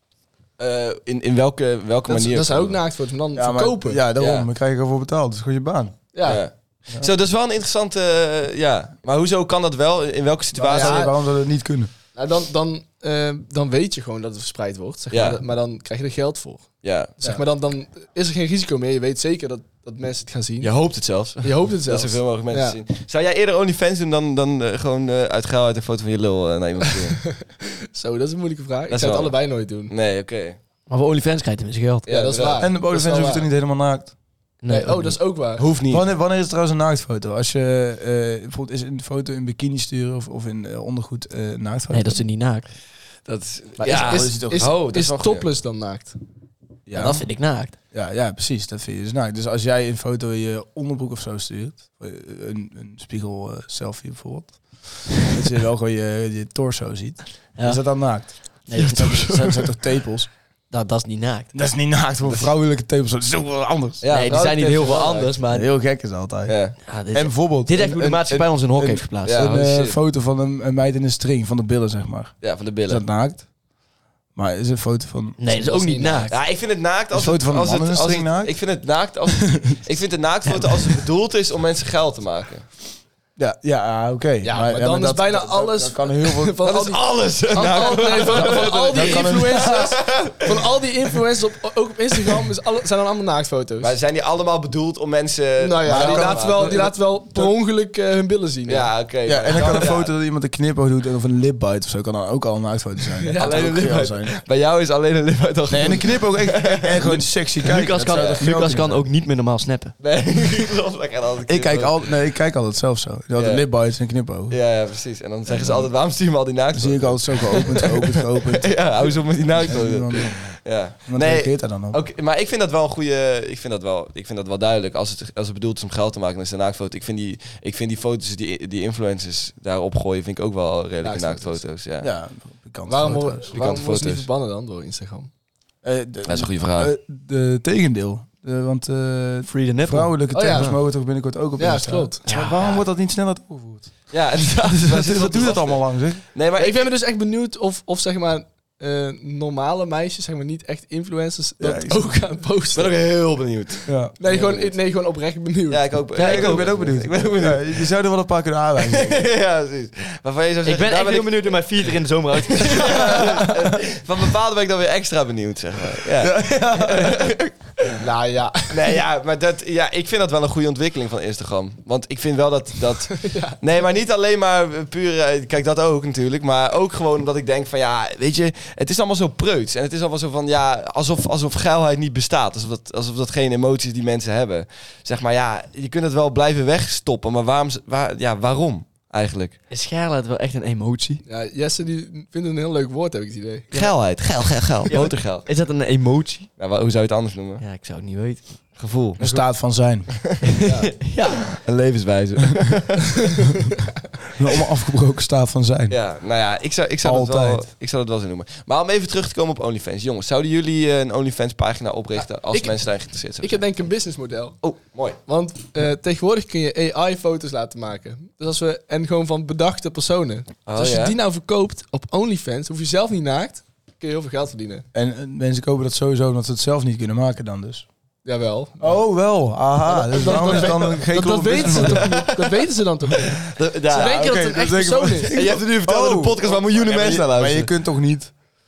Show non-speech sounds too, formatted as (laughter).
Eh, in, in welke, welke Dat, manier? dat zijn ook naaktfoto's, maar dan Ja, maar- verkopen. Ja, daarom. Ja. Dan krijg je ervoor betaald. Dat is gewoon je baan. nou- Ja. Ja. Zo, dat is wel een interessante... eh, ja. Maar hoezo kan dat wel? In welke situatie? Ja. Waarom zou dat niet kunnen? Nou, dan, dan, eh, dan weet je gewoon dat het verspreid wordt, zeg Ja. maar, maar dan krijg je er geld voor. Ja. Zeg maar, dan, dan is er geen risico meer. Je weet zeker dat, dat mensen het gaan zien. Je hoopt het zelfs. Je hoopt (laughs) het Dat zelfs. zoveel mogelijk mensen Ja. zien. Zou jij eerder OnlyFans doen dan, dan eh, gewoon eh, uit geil uit een foto van je lul eh, naar iemand sturen? (laughs) Zo, dat is een moeilijke vraag. Ik is zou het wel- allebei nooit doen. Nee, oké. Maar voor OnlyFans krijgt hij zijn geld. Ja, dat is waar. En de Dat is wel bodemfans hoeft waar. er niet helemaal naakt. Nee, oh, dat is ook waar. Hoeft niet. Wanneer, wanneer is het trouwens een naaktfoto? Als je eh, bijvoorbeeld is een foto in bikini sturen of, of in eh, ondergoed eh naaktfoto. Nee, dat is er niet naakt. Dat is, Maar ja, is, dat is, is is, toch- is, oh, dat is wel goed, ja. topless dan naakt? ja, Dat vind ik naakt. ja, ja, precies. Dat vind je dus naakt. Dus als jij een foto in je onderbroek of zo stuurt, eh, een, een spiegel eh, selfie (laughs) bijvoorbeeld, dat je wel gewoon je, je torso ziet. Ja. Is dat dan naakt? Nee, dat, Dat (laughs) zijn- dat zijn toch tepels? dat, dat is niet naakt. (laughs) Dat is niet naakt voor vrouwelijke tepels. Dat is ook wel anders. Ja, nee, die zijn niet heel veel wel anders, maar... Heel gek is altijd. Ja. Ja, dit, En bijvoorbeeld dit is echt een- hoe de een- maatschappij ons in een hok heeft geplaatst. dus- Ja, een, holy eh, shit. foto van een, een meid in een string, van de billen zeg maar. ja, van de Is billen. dat naakt? Maar is een foto van... Nee, dat is ook niet naakt. Ja, ik vind het naakt als Een het, foto van een als het, man in een als string het- naakt? Ik vind het naakt als ik vind het naaktfoto als (laughs) het bedoeld is om mensen geld te maken. Ja, ja ah, oké. Ja, maar, dan is dat- bijna dat- alles... dat kan heel (laughs) veel... van al die, alles. van al- (laughs) nee, van- van al die dat kan een- influencers... Van al die influencers, op, ook op Instagram, is alle, zijn dan allemaal naaktfoto's. Maar zijn die allemaal bedoeld om mensen nou ja, geld die te laten maken? wel, die laten wel per ongeluk eh, hun billen zien. Ja, oké. ja, en dan kan een Ja. foto dat iemand een knipoog doet en of een lipbite of zo kan dan ook al een naaktfoto zijn. Ja, alleen een lipbite. Bij jou is alleen een lip uit al Nee, en een genoeg. knipoog echt, echt, echt gewoon sexy kijken. Lucas Dat kan, zou toch Lucas geweldig kan zijn? ook niet meer normaal snappen. Nee, (laughs) klopt, dat gaat altijd Ik kijk, knippen. al, nee, ik kijk altijd zelf zo. Je had Ja. een lipbite en een knipoog. Ja, ja, precies. En dan zeggen ze altijd, waarom sturen we al die naakt? Dan zie ik altijd zo geopend, geopend, geopend. (laughs) Ja, hou eens op met die naakt. En dan- Ja. Wat reageert Nee, daar dan op? oké, maar ik vind dat wel een goede... Ik vind dat wel, ik vind dat wel duidelijk. Als het, als het bedoeld is om geld te maken, dan is het een naaktfoto. Ik vind die, ik vind die foto's die, die influencers daarop gooien, vind ik ook wel redelijke Naaktfoto's. naaktfoto's. Ja. Ja, pikante Waarom, foto's. worden- waarom worden ze niet foto's. verbannen dan door Instagram? Eh, de- Dat is een goede vraag. eh, de tegendeel. Eh, want eh, Free the nipple. vrouwelijke Oh ja. termen mogen toch binnenkort ook op Ja, Insta? klopt. Maar waarom wordt dat niet sneller doorgevoerd? Ja, (laughs) inderdaad. Wat, wat duurt dat allemaal lang, zeg? Nee, maar Maar ik ik ben me dus echt benieuwd of, of zeg maar eh, normale meisjes, zeg maar niet echt influencers, Ja, dat ik- ook gaan Ik ben posten. ook heel benieuwd. Ja. Nee, gewoon, nee, gewoon oprecht benieuwd. Ja, ik ook. Ja, ik ook. ben ook benieuwd. Ik ben ook benieuwd. je zou er wel een paar (laughs) kunnen aanwijzen. ja, precies. Waarvan je zou zeggen, Ik ben daar echt heel benieuwd hoe mijn feed er in de zomer uit. (laughs) Van bepaalde ben ik dan weer extra benieuwd, zeg maar. Ja. (laughs) Nou ja. Nee, ja, maar dat, ja, ik vind dat wel een goede ontwikkeling van Instagram. Want ik vind wel dat... (laughs) dat Nee, maar niet alleen maar puur... eh, Kijk, dat ook natuurlijk. Maar ook gewoon omdat ik denk van, ja, weet je... Het is allemaal zo preuts. En het is allemaal zo van, ja, alsof, alsof geilheid niet bestaat. Alsof dat, alsof dat geen emoties die mensen hebben. Zeg maar, ja, je kunt het wel blijven wegstoppen. Maar waarom, waar, ja, waarom eigenlijk? Is Scarlett wel echt een emotie? ja, Jesse die vindt het een heel leuk woord, heb ik het idee. Geilheid, geil, geil, geil. Ja. Motorgeil. Is dat een emotie? Nou, wa- hoe zou je het anders noemen? Ja, ik zou het niet weten. Gevoel. Een staat van zijn. Ja. Een levenswijze. Een allemaal afgebroken staat van zijn. (laughs) Ja, nou ja, ik zou, ik zou, dat wel, Altijd. ik zou dat wel zo noemen. Maar om even terug te komen op OnlyFans. Jongens, zouden jullie eh, een OnlyFans pagina oprichten als Ah, ik- mensen daarin geïnteresseerd zijn? Ik heb denk ik een businessmodel. Oh, mooi. Want eh, tegenwoordig kun je AI foto's laten maken. Dus als we, en gewoon van bedachte personen. Oh, dus als je ja? die nou verkoopt op OnlyFans, hoef je zelf niet naakt, kun je heel veel geld verdienen. En eh, mensen kopen dat sowieso omdat ze het zelf niet kunnen maken dan dus. Jawel. Oh, wel. Aha. (laughs) Dus daarom is dan geen Dat, dat, klopt Oh. weten (laughs) ze toch niet? dat weten ze (laughs) dan toch niet? Ze denken dat oké, dus het een dat echt denk ik wel. persoon (laughs) is. En je hebt het nu verteld in Oh. de podcast waar miljoenen mensen naar Maar je luisteren. kunt toch niet